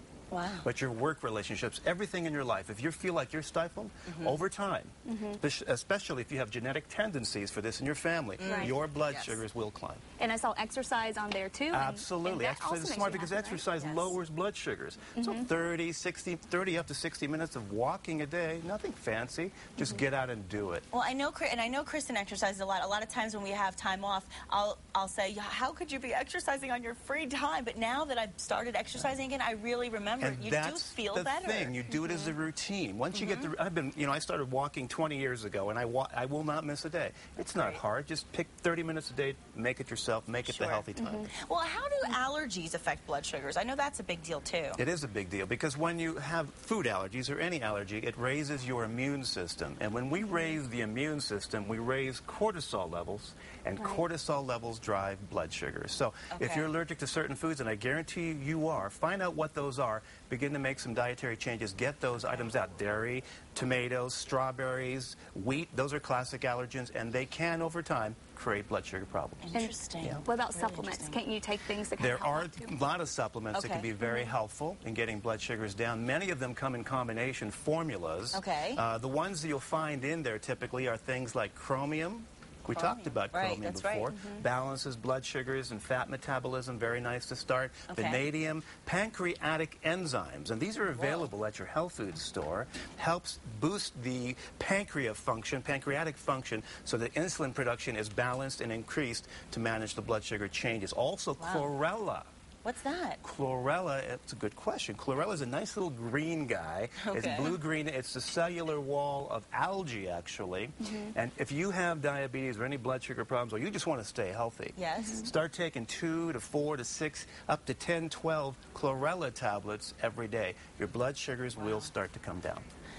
wow. but your work relationships, everything in your life. If you feel like you're stifled, mm-hmm. over time, mm-hmm. this- especially if you have genetic tendencies for this in your family, mm-hmm. Right. your blood Yes. sugars will climb. And I saw exercise on there too. Absolutely. and also exercise is smart because happy, right? exercise Yes. lowers blood sugars. So 30, 60, 30 up to 60 minutes of walking a day, nothing fancy. Just get out and do it. Well, I know, and I know Kristen exercises a lot. A lot of times when we have time off, I'll I'll say, "How could you be exercising on your free time?" But now that I've started exercising again, I really remember And you do feel the better. thing. You do it as a mm-hmm. routine. Once you get the, mm-hmm. I've been, you know, I started walking 20 years ago, and I wa- I will not miss a day. It's not great. hard. Just pick 30 minutes a day, make it yourself, make it Sure. the healthy time. Mm-hmm. Well, how do allergies affect blood sugars? I know that's a big deal too. It is a big deal because when you have food allergies or any allergy, it raises your immune system. And when we raise the immune system, we raise cortisol levels, and cortisol levels drive blood sugars. So if you're allergic to certain foods, and I guarantee you you are, find out what those are, begin to make some dietary changes, get those items out. Dairy, tomatoes, strawberries, wheat, those are classic allergens, and they can, over time, create blood sugar problems. Interesting. What about Really supplements? Can't you take things that kind There help are a lot of supplements that can be very helpful in getting blood sugars down. Many of them come in combination formulas. Okay. Uh, the ones that you'll find in there typically are things like chromium. We talked Chromium. about Right, chromium that's right. before. Mm-hmm. Balances blood sugars and fat metabolism. Very nice to start. Okay. Vanadium, pancreatic enzymes, and these are available at your health food store. Helps boost the pancreas function, pancreatic function, so that insulin production is balanced and increased to manage the blood sugar changes. Also, Wow. chlorella. What's that? Chlorella, it's a good question. Chlorella is a nice little green guy. Okay. It's blue-green. It's the cellular wall of algae, actually. Mm-hmm. And if you have diabetes or any blood sugar problems, or you just want to stay healthy, Yes. start taking two to four to six, up to 10, 12 chlorella tablets every day. Your blood sugars will start to come down.